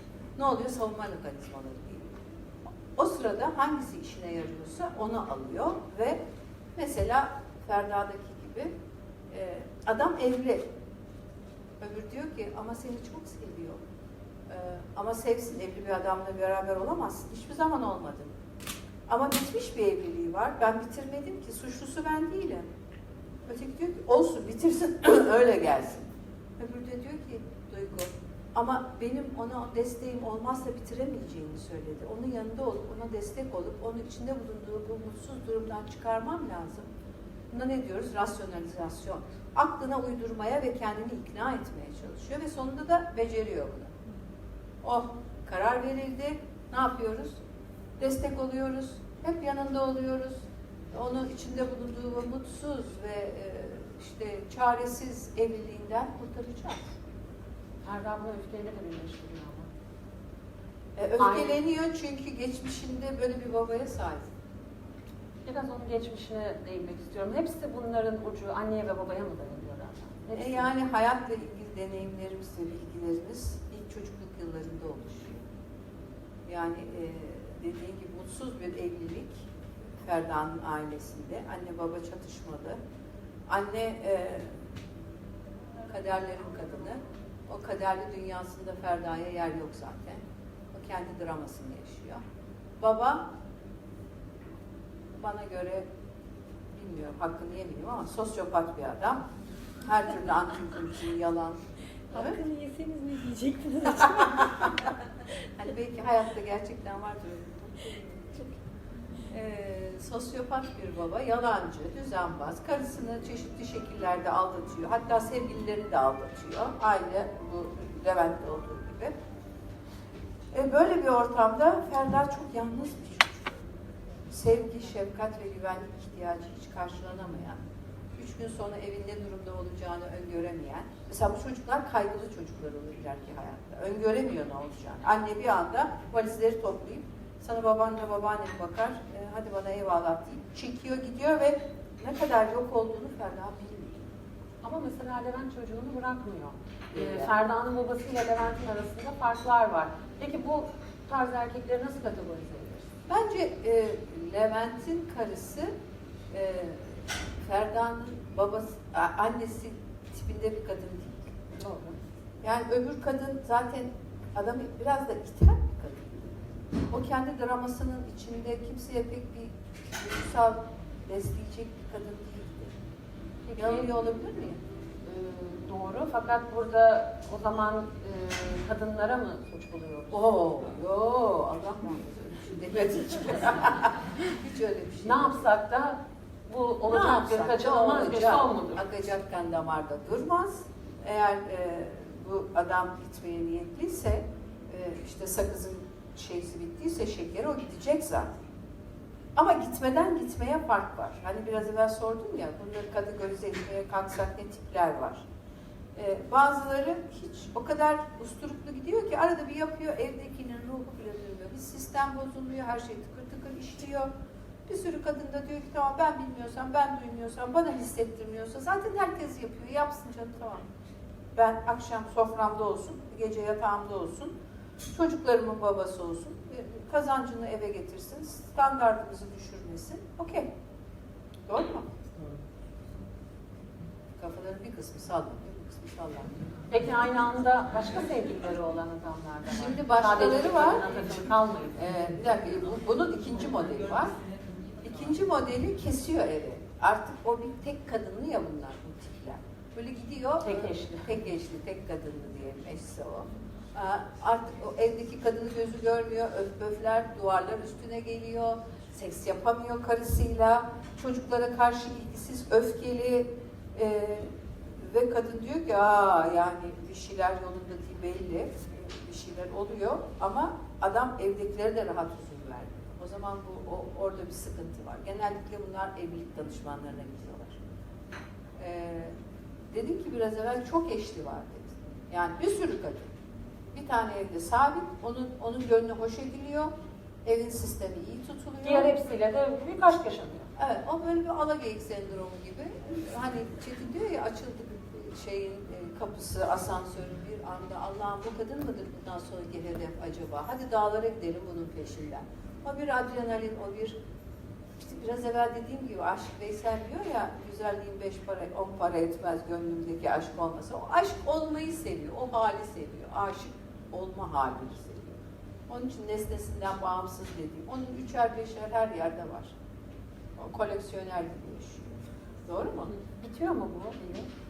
Ne oluyor? Savunma mekanizmaları değil. O sırada hangisi işine yarıyorsa onu alıyor ve mesela Ferda'daki gibi e, adam evli. Öbür diyor ki ama seni çok seviyor. E, ama sevsin evli bir adamla beraber olamazsın. Hiçbir zaman olmadın. Ama bitmiş bir evliliği var. Ben bitirmedim ki. Suçlusu ben değilim. Öteki diyor ki olsun bitirsin öyle gelsin. Öbürü de diyor ki Duygu ama benim ona desteğim olmazsa bitiremeyeceğini söyledi. Onun yanında olup ona destek olup onu içinde bulunduğu bu mutsuz durumdan çıkarmam lazım. Buna ne diyoruz? Rasyonalizasyon. Aklına uydurmaya ve kendini ikna etmeye çalışıyor ve sonunda da beceriyor bunu. Oh karar verildi. Ne yapıyoruz? Destek oluyoruz. Hep yanında oluyoruz. Onu içinde bulunduğu bu mutsuz ve e, işte çaresiz evliliğinden kurtaracağız. Ferda bunu öfkeyle de birleştiriyor ama. E, öfkeleniyor çünkü geçmişinde böyle bir babaya sahip. Biraz onun geçmişine değinmek istiyorum. Hepsi bunların ucu anneye ve babaya mı dayanıyor zaten? E, yani hayatla ilgili deneyimlerimiz ve bilgilerimiz ilk çocukluk yıllarında oluşuyor. Yani e, dediğim gibi mutsuz bir evlilik Ferda'nın ailesinde. Anne baba çatışmalı. Anne e, kaderlerin kadını. O kaderli dünyasında Ferda'ya yer yok zaten. O kendi dramasını yaşıyor. Baba bana göre bilmiyorum hakkını yemeyeyim ama sosyopat bir adam. Her türlü antikultur, yalan. Evet. Hakkını yeseniz ne diyecektiniz? Hani belki hayatta gerçekten vardır. Ee, sosyopat bir baba, yalancı, düzenbaz, karısını çeşitli şekillerde aldatıyor. Hatta sevgililerini de aldatıyor. Aynı bu Levent'te olduğu gibi. Ee, böyle bir ortamda Ferda çok yalnız bir çocuk. Sevgi, şefkat ve güvenlik ihtiyacı hiç karşılanamayan, üç gün sonra evin ne durumda olacağını öngöremeyen, mesela bu çocuklar kaygılı çocuklar olur ileriki hayatta. Öngöremiyor ne olacağını. Anne bir anda valizleri toplayıp sana babanla babaannen bakar, e, hadi bana eyvallah deyip çekiyor gidiyor ve ne kadar yok olduğunu Ferda bilmiyor. Ama mesela Levent çocuğunu bırakmıyor. Ee. Ferda'nın babasıyla Levent'in arasında farklar var. Peki bu tarz erkekleri nasıl kategorize ederiz? Bence e, Levent'in karısı e, Ferda'nın babası, a- annesi tipinde bir kadın değil. Doğru. Yani öbür kadın zaten adamı biraz da iter bir kadın. O kendi dramasının içinde kimseye pek bir duygusal besleyecek bir kadın değildi. Peki, Yanılıyor olabilir miyim? e, doğru. Fakat burada o zaman e, kadınlara mı suç buluyoruz? Oo, yo, Allah muhafaza demedi hiç. hiç öyle bir şey. Ne yapsak da bu olacak bir kaçınılmaz bir son mudur? Akacak kan damarda durmaz. Eğer e, bu adam gitmeye niyetliyse, e, işte sakızın şeysi bittiyse şekeri o gidecek zaten. Ama gitmeden gitmeye fark var. Hani biraz evvel sordum ya, bunları kategorize etmeye kalksak ne tipler var? E, bazıları hiç o kadar usturuplu gidiyor ki arada bir yapıyor, evdekinin ruhu bile duymuyor. Bir sistem bozuluyor, her şey tıkır tıkır işliyor. Bir sürü kadın da diyor ki tamam ben bilmiyorsam, ben duymuyorsam, bana hissettirmiyorsa zaten herkes yapıyor. Yapsın canım tamam. Ben akşam soframda olsun, gece yatağımda olsun, çocuklarımın babası olsun, kazancını eve getirsin, standartımızı düşürmesin. Okey. Doğru mu? Kafaların bir kısmı sallanıyor, bir kısmı sallanmıyor. Peki aynı anda başka sevgilileri olan adamlar da var. Şimdi başkaları Sadece var. kadına takılı kalmayın. Ee, bir dakika, bu- bunun ikinci modeli var. İkinci modeli kesiyor evi. Artık o bir tek kadınlı ya bunlar bu tipler. Böyle gidiyor. Tek eşli. Tek eşli, tek kadınlı diyelim eşse o. Aa, Artık o evdeki kadını gözü görmüyor, öf öfler, duvarlar üstüne geliyor, seks yapamıyor karısıyla, çocuklara karşı ilgisiz, öfkeli ee, ve kadın diyor ki aa yani bir şeyler yolunda değil belli, bir şeyler oluyor ama adam evdekilere de rahat huzur vermiyor. O zaman bu o, orada bir sıkıntı var. Genellikle bunlar evlilik danışmanlarına gidiyorlar. Ee, dedim ki biraz evvel çok eşli var dedi. Yani bir sürü kadın. Bir tane evde sabit, onun onun gönlü hoş ediliyor, evin sistemi iyi tutuluyor. Diğer hepsiyle de büyük aşk yaşanıyor. Evet, o böyle bir alageyik sendromu gibi. Hani Çetin diyor ya açıldı şeyin e, kapısı, asansörün bir anda Allah'ım bu kadın mıdır bundan sonraki hedef acaba? Hadi dağlara gidelim bunun peşinden. O bir adrenalin, o bir işte biraz evvel dediğim gibi aşk Veysel diyor ya güzelliğin beş para, on para etmez gönlümdeki aşk olmasa. O aşk olmayı seviyor, o hali seviyor. Aşık olma halini seviyor. Onun için nesnesinden bağımsız dediğim. Onun üçer beşer her yerde var. O koleksiyoner gibi yaşıyor. Doğru mu? Bitiyor mu bu?